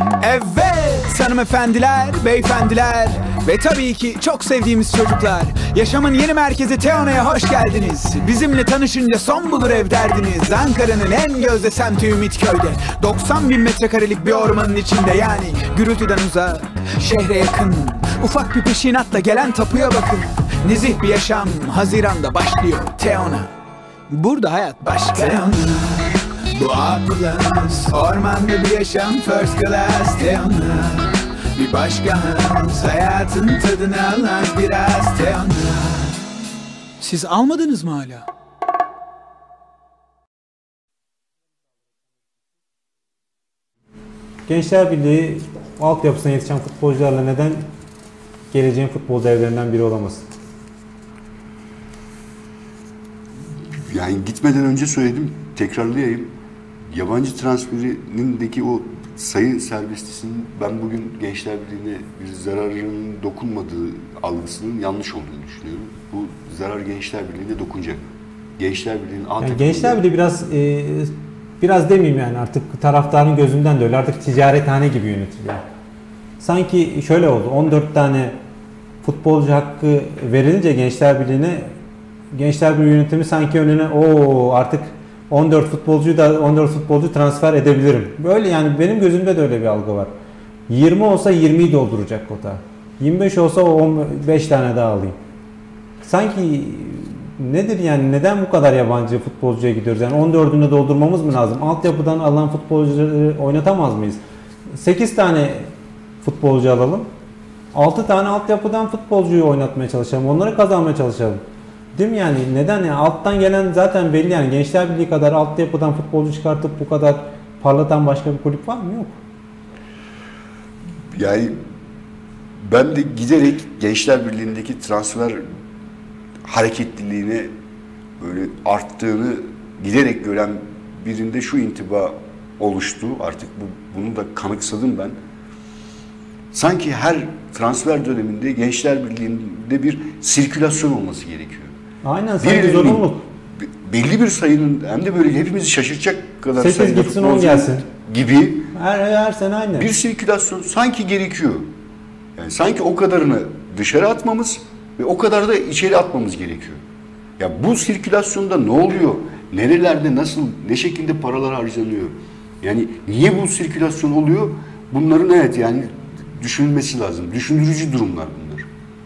Evet hanımefendiler, beyefendiler ve tabii ki çok sevdiğimiz çocuklar. Yaşamın yeni merkezi Teona'ya hoş geldiniz. Bizimle tanışınca son bulur ev derdiniz. Ankara'nın en gözde semti Ümitköy'de. 90 bin metrekarelik bir ormanın içinde yani gürültüden uzak, şehre yakın. Ufak bir peşinatla gelen tapuya bakın. Nezih bir yaşam Haziran'da başlıyor Teona. Burada hayat başka. Teona. Bu plus Ormanda bir yaşam first class Teona Bir başka hız Hayatın tadını al az biraz Teona Siz almadınız mı hala? Gençler Birliği altyapısına yetişen futbolcularla neden geleceğin futbol devlerinden biri olamasın? Yani gitmeden önce söyledim, tekrarlayayım. Yabancı transferindeki o sayı serbestisinin ben bugün Gençler Birliği'ne bir zararının dokunmadığı algısının yanlış olduğunu düşünüyorum. Bu zarar Gençler Birliği'ne dokunacak. Gençler Birliği'nin A Yani Gençler Birliği biraz e, biraz demeyeyim yani artık taraftarın gözünden de öyle artık ticarethane gibi yönetiliyor. Sanki şöyle oldu 14 tane futbolcu hakkı verilince Gençler Birliği'ne Gençler Birliği yönetimi sanki önüne o artık 14 futbolcuyu da 14 futbolcu transfer edebilirim. Böyle yani benim gözümde de öyle bir algı var. 20 olsa 20'yi dolduracak kota. 25 olsa o 15 tane daha alayım. Sanki nedir yani neden bu kadar yabancı futbolcuya gidiyoruz? Yani 14'ünü doldurmamız mı lazım? Altyapıdan alınan futbolcuları oynatamaz mıyız? 8 tane futbolcu alalım. 6 tane altyapıdan futbolcuyu oynatmaya çalışalım. Onları kazanmaya çalışalım. Değil mi yani? Neden yani? Alttan gelen zaten belli yani. Gençler Birliği kadar altyapıdan futbolcu çıkartıp bu kadar parlatan başka bir kulüp var mı? Yok. Yani ben de giderek Gençler Birliği'ndeki transfer hareketliliğine böyle arttığını giderek gören birinde şu intiba oluştu. Artık bu, bunu da kanıksadım ben. Sanki her transfer döneminde Gençler Birliği'nde bir sirkülasyon olması gerekiyor. Aynen sanki zorunluluk. be- belli bir sayının hem de böyle hepimizi şaşırtacak kadar Sekiz sayıda gitsin, on futbolcu gelsin. gibi Her, her sene aynı. bir sirkülasyon sanki gerekiyor. Yani sanki o kadarını dışarı atmamız ve o kadar da içeri atmamız gerekiyor. Ya bu sirkülasyonda ne oluyor? Nerelerde nasıl, ne şekilde paralar harcanıyor? Yani niye bu sirkülasyon oluyor? Bunların evet yani düşünülmesi lazım. Düşündürücü durumlar bunlar.